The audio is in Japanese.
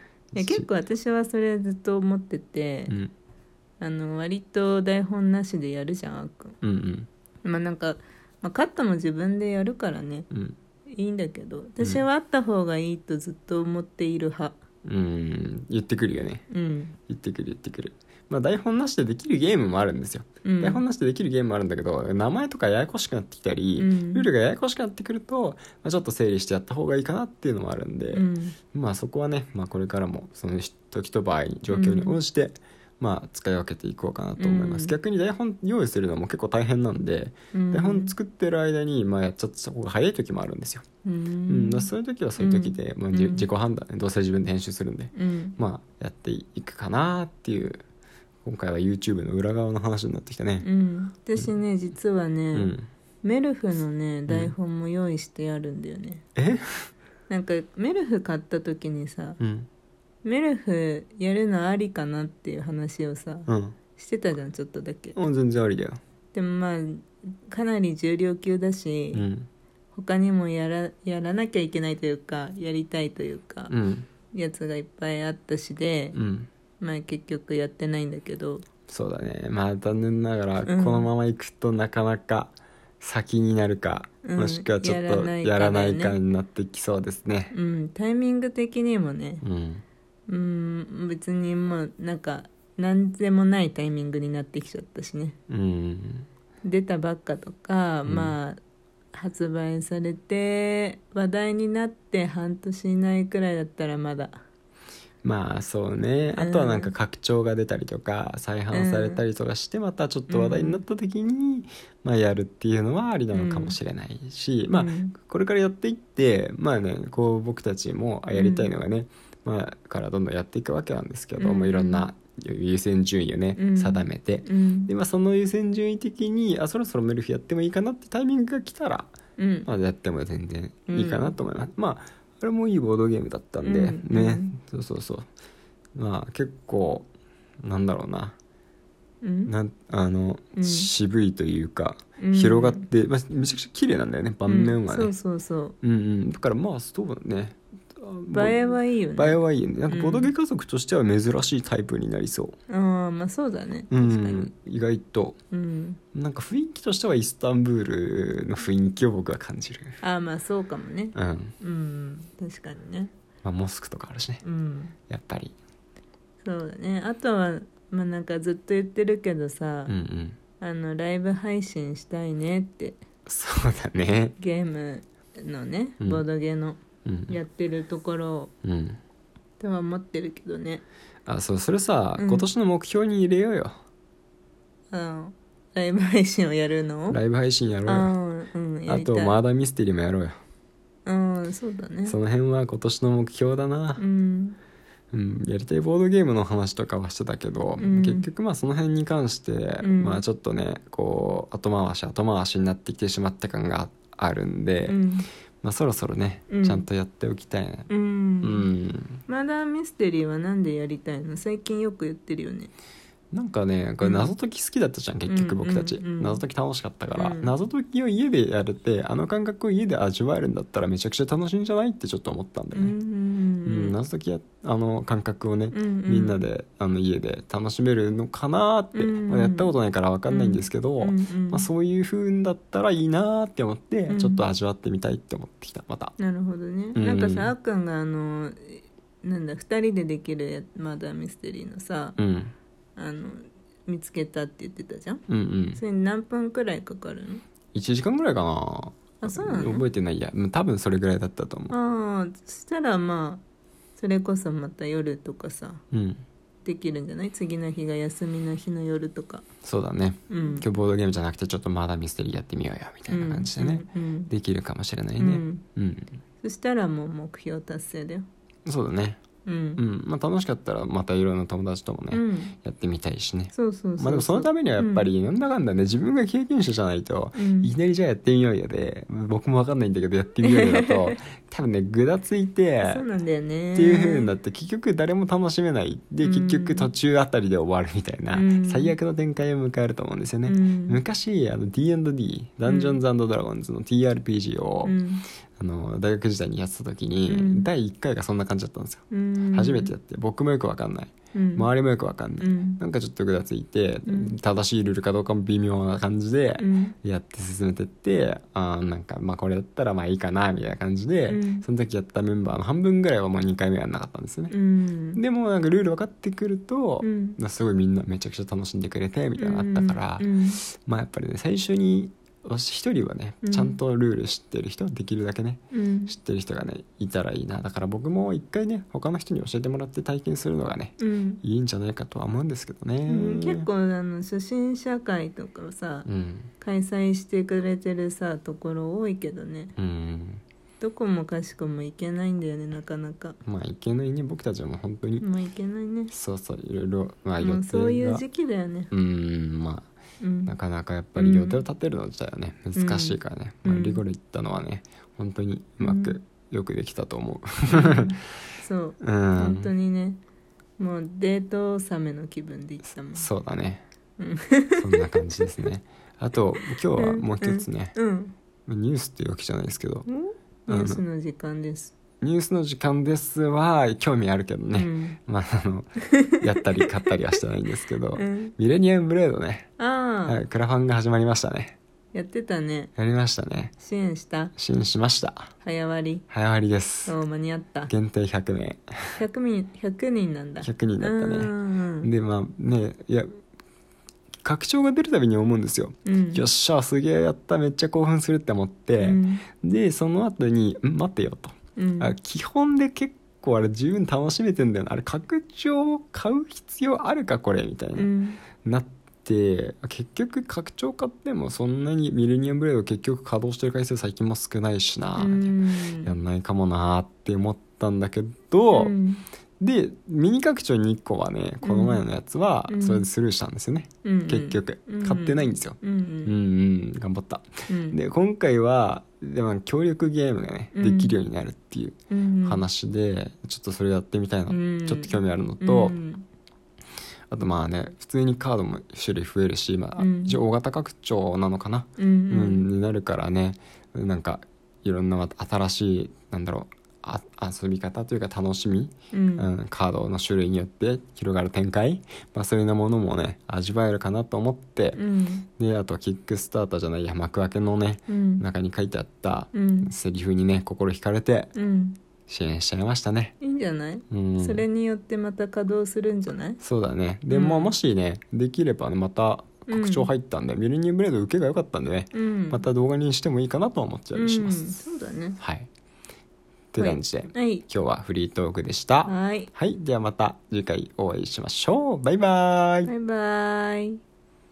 いや結構私はそれずっと思ってて、うんあの割と台本なしでやるじゃんあーくんうんまあなんか、まあ、カットも自分でやるからねうんうんいいんだけど私はあった方がいいとずっと思っている派うん言ってくるよねうん、言ってくる言ってくるまあ台本なしでできるゲームもあるんですようん、台本なしでできるゲームもあるんだけど、名前とかややこしくなってきたり、うんルールがややこしくなってくると、まあ、ちょっと整理してやった方がいいかなっていうのもあるんで、うんまあそこはね、まあ、これからもその時と場合状況に応じて、まあ使い分けていこうかなと思いまうす、ん逆に台本用意するのも結構大変なんで、うん、台本作ってる間にまあやっちゃった方が早い時もあるんですよ、ううんんまあそういう時はそういう時で、まあ、じうん自己判断ねどうせ自分で編集するんで、うんまあやっていくかなっていう今回は YouTube の裏側の話になってきたねうん、私ね実はね、うんメルフのね台本も用意してあるんだよね、えなんかメルフ買った時にさうんメルフやるのありかなっていう話をさうんしてたじゃんちょっとだけうん全然ありだよでもまあかなり重量級だし、うん他にもやらやらなきゃいけないというかやりたいというか、うんやつがいっぱいあったしで、うんまあ結局やってないんだけどそうだねまあ残念ながらうんこのまま行くとなかなか先になるか、うんもしくはちょっやらないとかだよねやらないかになってきそうですねうんタイミング的にもねうんうん別にもうなんか何でもないタイミングになってきちゃったしねうん出たばっかとか、うんまあ発売されて話題になって半年以内くらいだったらまだまあそうねあとはなんか拡張が出たりとか再販されたりとかしてまたちょっと話題になった時に、まあ、やるっていうのはありなのかもしれないし、まあうんこれからやっていってまあねこう僕たちもあやりたいのがね、まあからどんどんやっていくわけなんですけど、うんもういろんな優先順位をね、うん定めてうんで、まあ、その優先順位的にあそろそろメルフやってもいいかなってタイミングが来たら、うんまあ、やっても全然いいかなと思います、まああれもいいボードゲームだったんで、うんねそうそうそうまあ結構なんだろうなうんなんあの、うん渋いというかうん広がって、まあ、めちゃくちゃ綺麗なんだよね盤面がね、うんそうそううんうんだからまあそうだねそう映えはいいよね映えはいいよねなんかうんボドゲ家族としては珍しいタイプになりそああまあそうだねう、うん、確かに意外とうんなんか雰囲気としてはイスタンブールの雰囲気を僕は感じるああまあそうかもねうん、うん確かにねまあ、モスクとかあるしねうんやっぱりそうだねあとはまあなんかずっと言ってるけどさ、うんうんあのライブ配信したいねってそうだねゲームのねうんボードゲーのうんやってるところをうんとは思ってるけどねあそうそれさ、うん今年の目標に入れようよあのライブ配信をやるのをライブ配信やろうよああうんやありたいとマーダーミステリーもやろうようんそうだねその辺は今年の目標だなうんうん、やりたいボードゲームの話とかはしてたけど、うん結局まあその辺に関して、んまあちょっとねこう後回し後回しになってきてしまった感があるんで、うんまあそろそろね、うんちゃんとやっておきたいねううん、んマダーミステリーはなんでやりたいの最近よく言ってるよねなんかねこれうん謎解き好きだったじゃん、結局僕たち、うんうんうん謎解き楽しかったから、うん謎解きを家でやれてあの感覚を家で味わえるんだったらめちゃくちゃ楽しいんじゃないってちょっと思ったんだうよね、うんん謎解きやあの感覚をね、うんみんなであの家で楽しめるのかなーって、うんまあやったことないから分かんないんですけど、うんうんまあ、そういう風だったらいいなーって思って、うんちょっと味わってみたいって思ってきたまたなるほどね、うんなんかさあっくんがあのなんだ2人でできるやマダーミステリーのさうんあの見つけたって言ってたじゃんうんうんそれに何分くらいかかるの1時間ぐらいかなあそうなの覚えてないやうん多分それぐらいだったと思ああそしたらまあそれこそまた夜とかさううんできるんじゃない次の日が休みの日の夜とかそうだねうん今日ボードゲームじゃなくてちょっとまだミステリーやってみようよみたいな感じでね、うんうんできるかもしれなういんうねんうん、そしたらもう目標達成だよそうだねううんんまあ楽しかったらまたいろんな友達ともね、うんやってみたいしねそうそうそうまあでもそのためにはやっぱりなんだかんだね自分が経験者じゃないとうんいきなりじゃあやってみようよで僕もわかんないんだけどやってみようよだ と多分ねぐだついてそうなんだよねっていう風になって結局誰も楽しめないでうん結局途中あたりで終わるみたいなうん最悪の展開を迎えると思うんですようね。ん昔あの D&D ダンジョンズドラゴンズの TRPG を、うんあの大学時代にやってた時に、うん第1回がそんな感じだったんですよ、うん初めてやって僕もよくわかんないうん周りもよくわかんない、うんなんかちょっとぐだついて、うん正しいルールかどうかも微妙な感じでうんやって進めてってあーなんかまあこれだったらまあいいかなみたいな感じで、うんその時やったメンバーの半分ぐらいはもう2回目はやんなかったんですよねう、んでもなんかルール分かってくると、うんなんかすごいみんなめちゃくちゃ楽しんでくれてみたいなのあったから、うんまあやっぱりね最初に一人はねうんちゃんとルール知ってる人できるだけねうん知ってる人がねいたらいいなだから僕も一回ね他の人に教えてもらって体験するのがねうんいいんじゃないかとは思うんですけどね、うん結構あの初心者会とかをさ、うん開催してくれてるさところ多いけどねうんどこもかしこも行けないんだよねなかなかまあいけないね僕たちはもう本当に、もう行けないねそうそういろいろまあ予定もうがそういう時期だよねうんまあうんなかなかやっぱり予定を立てるの自体はね、ん難しいからね、うんまあ、リゴル行ったのはね本当にうまく、うんよくできたと思そうううん本当にねもうデート納めの気分で行ったもんそうだねうん そんな感じですねあと今日はもう一つね、うんまあニュースっていうわけじゃないですけどニュースの時間です。ニュースの時間ですは興味あるけどうね、ん。まあ あのやったり買ったりはしてないんですけど、うんミレニアムブレードね、あはあい、クラファンが始まりましたねやってたね。やりましたね支援した支援しました早割早割りでり。すお間に合った。限定100名100人、100人なんだ。 100人だったねね。でまあねいや拡張が出るたびに思うんですよ、うん。よっしゃすげえやっためっちゃ興奮するって思って、うんでその後に「ん待てよ」と、うんあ基本で結構あれ十分楽しめてんだよなあれ拡張を買う必要あるかこれみたいうな、んなって結局拡張買ってもそんなにミレニアムブレード結局稼働してる回数最近も少ないしな、うんやんないかもなーって思ったんだけうど、んでミニ拡張2個はねこの前のやつはうんそれでスルーしたんですよね、うん結局うん買ってないんですよ、うんうん、うん頑張ったうんで今回はでも協力ゲームがねうんできるようになるっていううん話で、ちょっとそれやってみたいな、うんちょっと興味あるのと、うんあとまあね普通にカードも種類増えるし、まあうん一応大型拡張なのかな、ううんんになるからねなんかいろんなまた新しいなんだろうあ遊び方というか楽しみうんうん、カードの種類によって広がる展開、まあ、そういうようなものもね味わえるかなと思ってう、んであとキックスターターじゃないや幕開けのねうん中に書いてあったうんセリフにね心惹かれてうん支援しちゃいましたね、いいんじゃないうん、それによってまた稼働するんじゃないそうだねで、うんまあ、もしねできればねまた拡張入ったんで、ミレニアムブレード受けが良かったんでねうんまた動画にしてもいいかなとは思っちゃいしまうんす、そうだねはいって感じで、はい今日はフリートークでしたはいはい、ではまた次回お会いしましょう。バイバイ。バイバイ